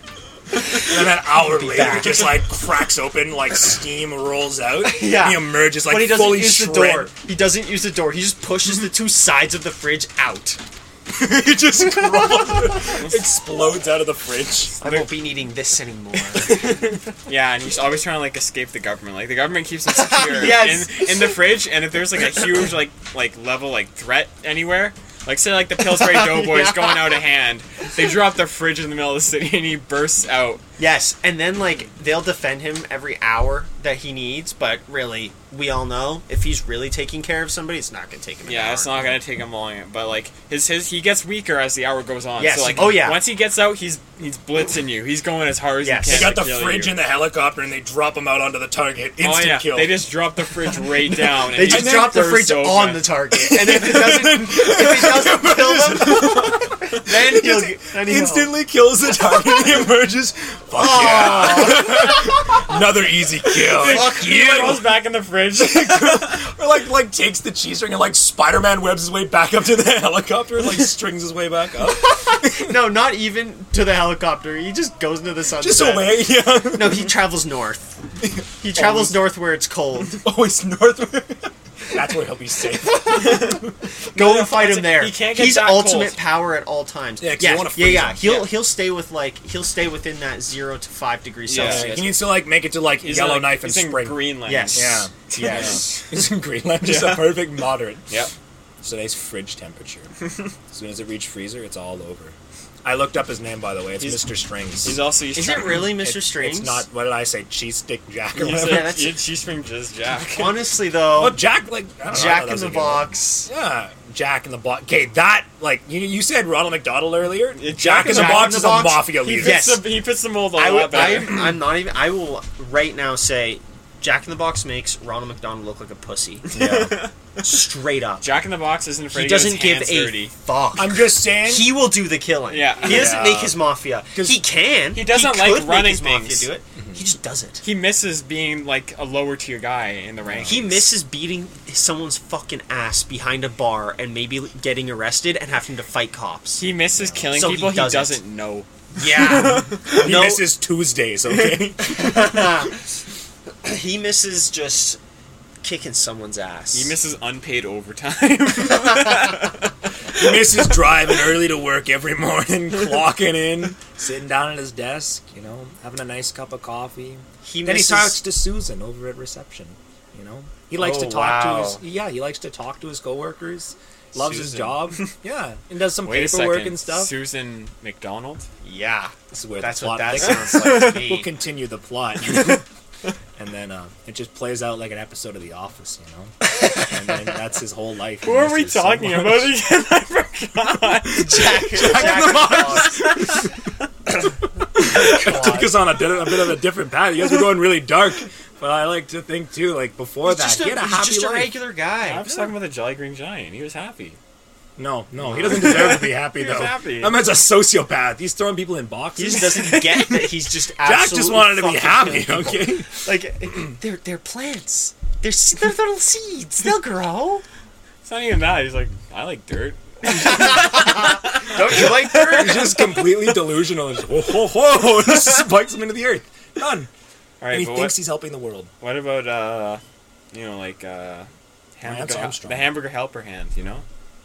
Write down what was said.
And then an hour later, it just like cracks open, like steam rolls out. Yeah. and he emerges like But he doesn't fully use shred. the door. He doesn't use the door. He just pushes the two sides of the fridge out. he just crawls, explodes out of the fridge. I won't be needing this anymore. Yeah, and he's always trying to like escape the government. Like the government keeps him secure Yes. in, in the fridge, and if there's like a huge like like level like threat anywhere, like say like the Pillsbury Doughboy is Yeah. going out of hand, they drop the fridge in the middle of the city, and he bursts out. yes, and then like they'll defend him every hour that he needs. But really, we all know if he's really taking care of somebody, it's not going to take him. An Yeah, hour. it's not gonna take him long, but like his his he gets weaker as the hour goes on. Yes. So like Oh, yeah. once he gets out, he's he's blitzing you. He's going as hard as Yes. he They can. got the to kill fridge you. in the helicopter, and they drop him out onto the target. Instant Oh yeah, kill. they just drop the fridge right down. They just drop the fridge on the target, and if it doesn't, if it doesn't kill them, then he'll get- then he'll- instantly kills the target. and he emerges. Fuck yeah! Another easy kill. Fuck He like, rolls back in the fridge. Or like like takes the cheese ring and like Spider Man webs his way back up to the helicopter and like strings his way back up. No, not even to the helicopter. He just goes into the sunset. Just away, yeah. No, he travels north. He Oh, travels north where it's cold. Always northward. That's where he'll be safe. Go and fight him there. he can't get He's that ultimate cold. power at all times. Yeah, 'cause you yeah, wanna yeah, freeze yeah. him. He'll Yeah. he'll stay with like he'll stay within that zero to five degrees Yeah. he Celsius. needs to like make it to like He's in, Yellow like- Knife and he's in Spring. Greenland. Yes. Yeah. Yes. He's in Greenland. Just a perfect moderate. Yep. It's a nice fridge temperature. as soon as it reached freezer, it's all over. I looked up his name by the way. It's He's- Mr. Strings. He's also used Is to- it really Mr. It's- Strings? It's not. What did I say? Cheese stick Jack or He's whatever. a, Yeah, that's- yeah, she's from Just Jack. Honestly, though, Oh, Jack like I don't know, I thought Jack that in was the a good one. Box. Yeah, Jack in the Box. Okay, that like you you said Ronald McDonald earlier. Yeah, Jack, in the Jack Box in the is Box. a mafia He leader. fits, Yes. the, he fits the mold a I lot would, better. I'm, I'm not even. I will right now say, Jack in the Box makes Ronald McDonald look like a pussy. Yeah. Straight up. Jack in the Box isn't afraid. He to get his doesn't give hands a dirty. fuck. I'm just saying. he will do the killing. Yeah. He doesn't Yeah. make his mafia. 'Cause He can. he doesn't could like make running his mafia things. do it. Mm-hmm. He just does it. He misses being like a lower tier guy in the ranks. He misses beating someone's fucking ass behind a bar and maybe getting arrested and having to fight cops. He misses killing So he people he doesn't. doesn't. know. Yeah. he no- misses Tuesdays. Okay, he misses just kicking someone's ass. He misses unpaid overtime. he misses driving early to work every morning, clocking in, sitting down at his desk. You know, having a nice cup of coffee. He then misses. he talks to Susan over at reception. You know, he likes to Oh, talk wow. to his yeah. He likes to talk to his coworkers. Loves his Susan. job. Yeah, and does some Wait a paperwork second. and stuff. Susan McDonald. yeah. This is where That's the what plot that picks up. sounds like to me. we'll continue the plot. and then uh, it just plays out like an episode of The Office, you know? And then that's his whole life. Who are we talking about again? I forgot. Jack, Jack in the box. Took us on a, bit- a bit of a different path. You guys were going really dark. But I like to think, too, like before that, Just he had a, a he's happy just a life. regular guy. I was talking about the Jolly Green Giant. He was happy. No, no, he doesn't deserve to be happy, He was though. happy. That man's a sociopath. He's throwing people in He boxes. just doesn't get that he's just Jack just wanted to be absolutely happy, fucking killing okay? people. Like they're they're plants. They're, s- they're little seeds. They'll grow. It's not even that. He's like, I like dirt. Don't you like dirt? He's just completely delusional. He's, whoa, whoa, whoa, and spikes him into the earth. Done. All and right, he but thinks what, he's helping the world. what about uh, you know, like uh, hamburger, Hel- Armstrong. the hamburger helper hand? You know,